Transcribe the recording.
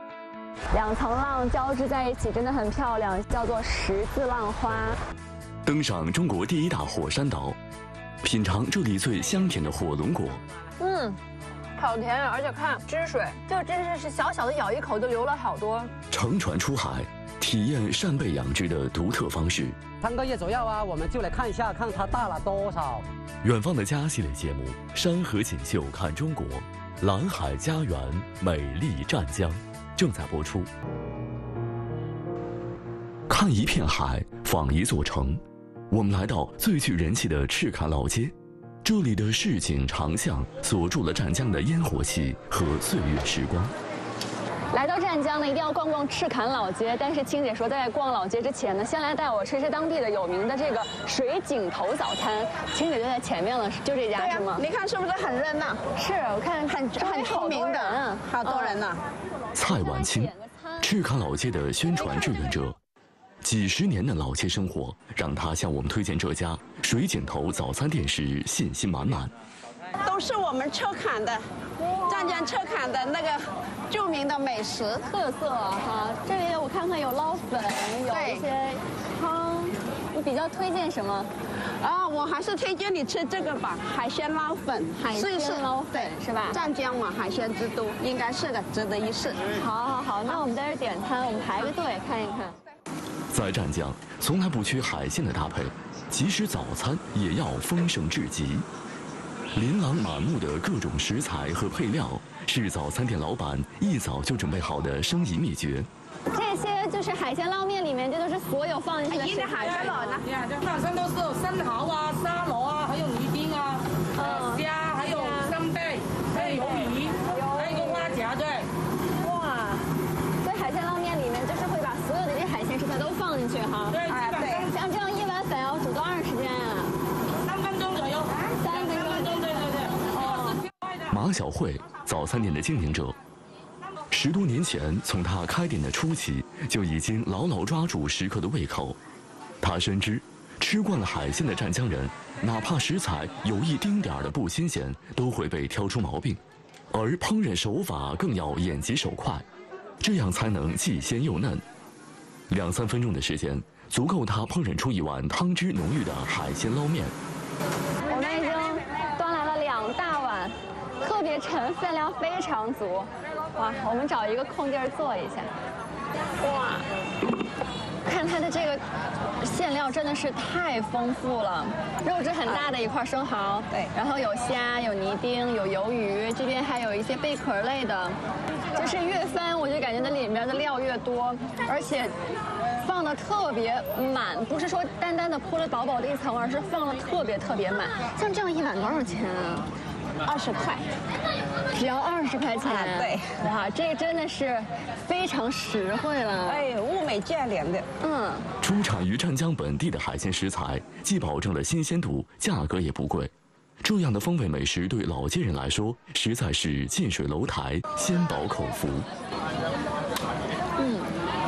两层浪交织在一起，真的很漂亮，叫做十字浪花。登上中国第一大火山岛，品尝这里最香甜的火龙果。嗯，好甜啊！而且看汁水，就真是是小小的咬一口就流了好多。乘船出海，体验扇贝养殖的独特方式。三个月左右啊，我们就来看一下，看它大了多少。远方的家系列节目《山河锦绣看中国》，蓝海家园美丽湛江正在播出。看一片海，访一座城，我们来到最具人气的赤坎老街，这里的市井长巷锁住了湛江的烟火气和岁月时光。来到湛江呢，一定要逛逛赤坎老街。但是青姐说，在逛老街之前呢，先来带我吃吃当地的有名的这个水井头早餐。青姐就在前面了，就这家是吗？你看是不是很热闹？是我看很很出名的好多人，好多人呢。蔡婉清，赤坎老街的宣传志愿者，几十年的老街生活让他向我们推荐这家水井头早餐店时信心满满。都是我们车坎的，湛江车坎的那个著名的美食。特色哈。这里我看看有捞粉，有一些汤。你比较推荐什么？啊，我还是推荐你吃这个吧，海鲜捞粉，海试一试鲜捞粉是吧？湛江嘛，海鲜之都，应该是的，值得一试。好好好，那我们在这点餐，我们排个队看一看。在湛江，从来不缺海鲜的搭配，即使早餐也要丰盛至极。琳琅满目的各种食材和配料，是早餐店老板一早就准备好的生意秘诀。这些就是海鲜捞面里面，这都是所有放进去的食材。你看，这上身都是有生蚝啊、沙螺啊，还有泥丁啊，呃虾，还有扇贝，还有鱿鱼，还有一个花甲，对。哇，所以海鲜捞面里面就是会把所有的这些海鲜食材都放进去哈。对，像这样一碗粉要煮多长时间啊？三分钟左右。三分钟，对对对。哦。马小慧，早餐店的经营者。十多年前，从他开店的初期，就已经牢牢抓住食客的胃口。他深知，吃惯了海鲜的湛江人，哪怕食材有一丁点儿的不新鲜，都会被挑出毛病。而烹饪手法更要眼疾手快，这样才能既鲜又嫩。两三分钟的时间，足够他烹饪出一碗汤汁浓郁的海鲜捞面。我们已经端来了两大碗，特别沉，分量非常足。哇，我们找一个空地儿坐一下。哇，看它的这个馅料真的是太丰富了，肉质很大的一块生蚝，对，然后有虾，有泥丁，有鱿鱼，这边还有一些贝壳类的，就是越翻我就感觉那里面的料越多，而且放的特别满，不是说单单的铺了薄薄的一层，而是放的特别特别满。像这样一碗多少钱啊？二十块，只要二十块钱。对，哇，这个真的是非常实惠了。哎，物美价廉的。嗯，出产于湛江本地的海鲜食材，既保证了新鲜度，价格也不贵。这样的风味美食对老街人来说，实在是近水楼台，先饱口福。嗯，